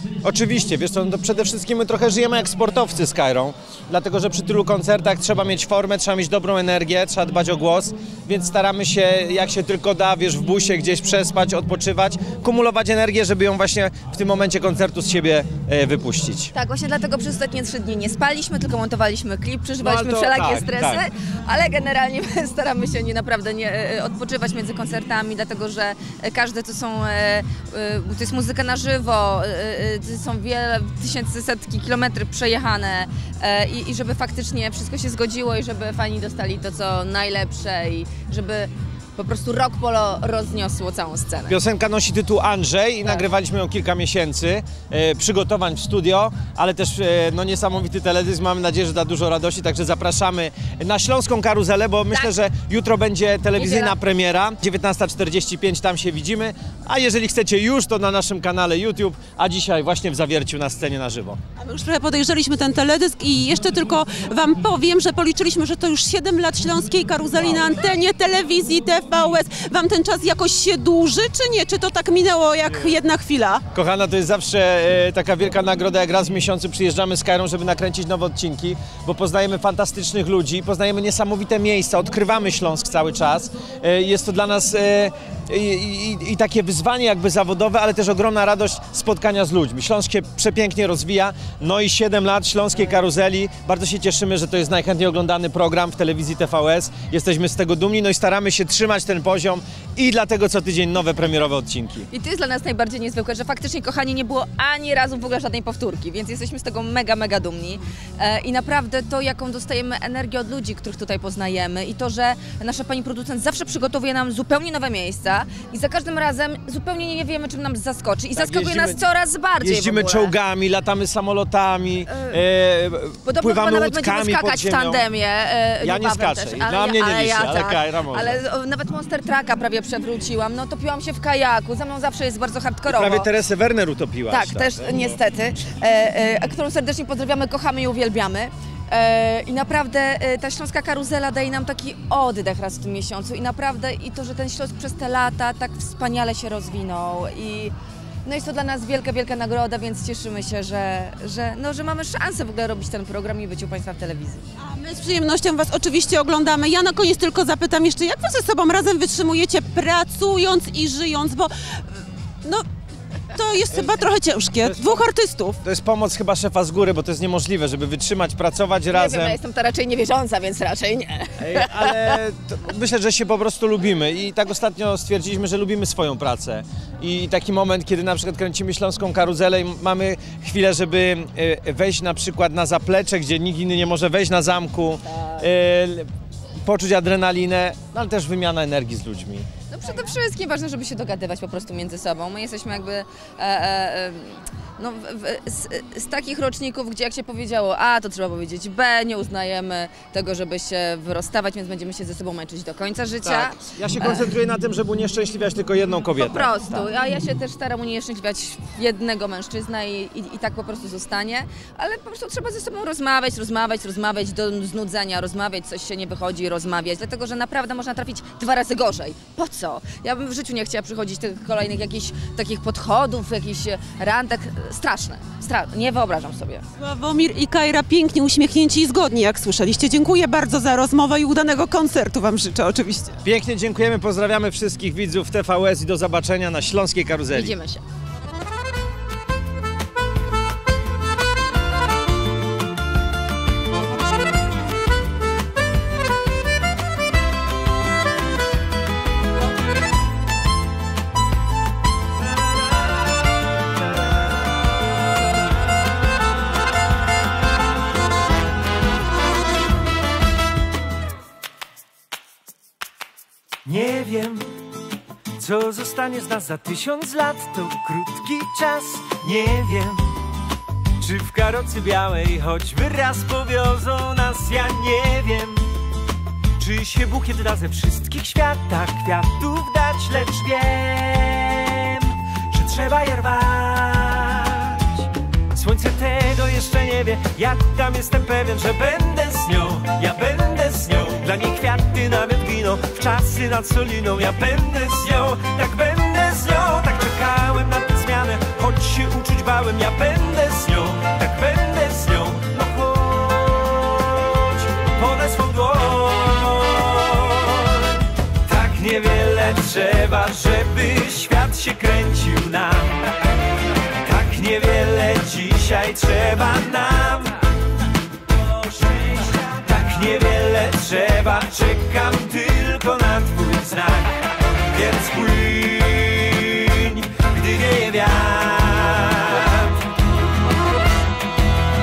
Oczywiście, wiesz co, no to przede wszystkim my trochę żyjemy jak sportowcy z Kairą, dlatego że przy tylu koncertach trzeba mieć formę, trzeba mieć dobrą energię, trzeba dbać o głos, więc staramy się jak się tylko da, wiesz, w busie gdzieś przespać, odpoczywać, kumulować energię, żeby ją właśnie w tym momencie koncertu z siebie e, wypuścić. Tak, właśnie dlatego przez ostatnie trzy dni nie spaliśmy, tylko montowaliśmy klip, przeżywaliśmy No, to wszelakie tak, stresy, tak. Ale generalnie my staramy się nie naprawdę nie e, odpoczywać między koncertami, dlatego że e, każde to są, e, e, to jest muzyka na żywo, e, e, są wiele tysięcy, setki kilometrów przejechane e, i, i żeby faktycznie wszystko się zgodziło i żeby fani dostali to, co najlepsze i żeby po prostu Rock Polo rozniosło całą scenę. Piosenka nosi tytuł Andrzej i nagrywaliśmy ją kilka miesięcy, e, przygotowań w studio, ale też e, no, niesamowity teledysk. Mamy nadzieję, że da dużo radości, także zapraszamy na Śląską Karuzelę, bo myślę, że jutro będzie telewizyjna Niedziela. premiera. 19.45 tam się widzimy, a jeżeli chcecie już, to na naszym kanale YouTube, a dzisiaj właśnie w Zawierciu na scenie na żywo. A my już trochę podejrzeliśmy ten teledysk i jeszcze tylko Wam powiem, że policzyliśmy, że to już 7 lat śląskiej karuzeli na antenie telewizji TVS. Wam ten czas jakoś się dłuży, czy nie? Czy to tak minęło jak jedna chwila? Kochana, to jest zawsze e, taka wielka nagroda, jak raz w miesiącu przyjeżdżamy z Kairą, żeby nakręcić nowe odcinki, bo poznajemy fantastycznych ludzi, poznajemy niesamowite miejsca, odkrywamy Śląsk cały czas. E, jest to dla nas e, i, i, takie wyzwanie jakby zawodowe, ale też ogromna radość spotkania z ludźmi. Śląsk się przepięknie rozwija, no i 7 lat Śląskiej Karuzeli. Bardzo się cieszymy, że to jest najchętniej oglądany program w telewizji TVS. Jesteśmy z tego dumni, no i staramy się trzymać ten poziom i dlatego co tydzień nowe premierowe odcinki. I to jest dla nas najbardziej niezwykłe, że faktycznie, kochani, nie było ani razu w ogóle żadnej powtórki, więc jesteśmy z tego mega, mega dumni. E, I naprawdę to, jaką dostajemy energię od ludzi, których tutaj poznajemy i to, że nasza pani producent zawsze przygotowuje nam zupełnie nowe miejsca i za każdym razem zupełnie nie wiemy, czym nam zaskoczy i zaskakuje Tak, jeździmy- nas coraz bardziej Jeździmy czołgami, latamy samolotami, e, Podobno pływamy chyba nawet będziemy łódkami pod skakać w tandemie. e, Ja nie skaczę. Też, Dla mnie nie ale tak. Kajra może. Ale o, nawet Monster Trucka prawie przewróciłam, no topiłam się w kajaku, za mną zawsze jest bardzo hardkorowo. Prawie Teresę Werner utopiłaś. Tak, też niestety, e, e, którą serdecznie pozdrawiamy, kochamy i uwielbiamy. E, I naprawdę e, ta śląska karuzela daje nam taki oddech raz w tym miesiącu i naprawdę i to, że ten Śląsk przez te lata tak wspaniale się rozwinął i no jest to dla nas wielka, wielka nagroda, więc cieszymy się, że, że, no, że mamy szansę w ogóle robić ten program i być u Państwa w telewizji. A my z przyjemnością Was oczywiście oglądamy. Ja na koniec tylko zapytam jeszcze, jak Wy ze sobą razem wytrzymujecie pracując i żyjąc, bo no to jest chyba trochę ciężkie. Dwóch artystów. To jest pomoc chyba szefa z góry, bo to jest niemożliwe, żeby wytrzymać, pracować Nie razem. wiem, ja jestem to raczej niewierząca, więc raczej nie. Ej, Ale to, myślę, że się po prostu lubimy i tak ostatnio stwierdziliśmy, że lubimy swoją pracę. I taki moment, kiedy na przykład kręcimy Śląską Karuzelę i mamy chwilę, żeby e, wejść na przykład na zaplecze, gdzie nikt inny nie może wejść na zamku, e, poczuć adrenalinę, no ale też wymiana energii z ludźmi. No przede wszystkim ważne, żeby się dogadywać po prostu między sobą. My jesteśmy jakby e, e, no, w, z, z takich roczników, gdzie jak się powiedziało A, to trzeba powiedzieć B, nie uznajemy tego, żeby się rozstawać, więc będziemy się ze sobą męczyć do końca życia. Tak. Ja się koncentruję na tym, żeby unieszczęśliwiać tylko jedną kobietę. Po prostu, a ja się też staram unieszczęśliwiać jednego mężczyzna i, i, i tak po prostu zostanie, ale po prostu trzeba ze sobą rozmawiać, rozmawiać, rozmawiać do znudzenia, rozmawiać, coś się nie wychodzi, rozmawiać, dlatego że naprawdę można trafić dwa razy gorzej. Po co? Ja bym w życiu nie chciała przychodzić tych kolejnych jakichś takich podchodów, jakichś randek. Straszne, Stra nie wyobrażam sobie. Sławomir i Kajra pięknie uśmiechnięci i zgodni, jak słyszeliście. Dziękuję bardzo za rozmowę i udanego koncertu Wam życzę oczywiście. Pięknie dziękujemy, pozdrawiamy wszystkich widzów TVS i do zobaczenia na Śląskiej Karuzeli. Widzimy się. Zostanie z nas za tysiąc lat, to krótki czas. Nie wiem, czy w karocy białej choćby raz powiozą nas, ja nie wiem. Czy się bukiet da ze wszystkich światach kwiatów dać, lecz wiem, że trzeba je rwać. Słońce tego jeszcze nie wie, ja tam jestem pewien, że będę z nią, ja będę z nią. Dla niej kwiaty nawet w czasy nad Soliną, ja będę z nią, tak będę z nią. Tak czekałem na tę zmianę, choć się uczuć bałem, ja będę z nią, tak będę z nią. No chodź, podaj swą dłoń. Tak niewiele trzeba, żeby świat się kręcił nam. Tak niewiele dzisiaj trzeba nam. Tak niewiele trzeba, czekam time.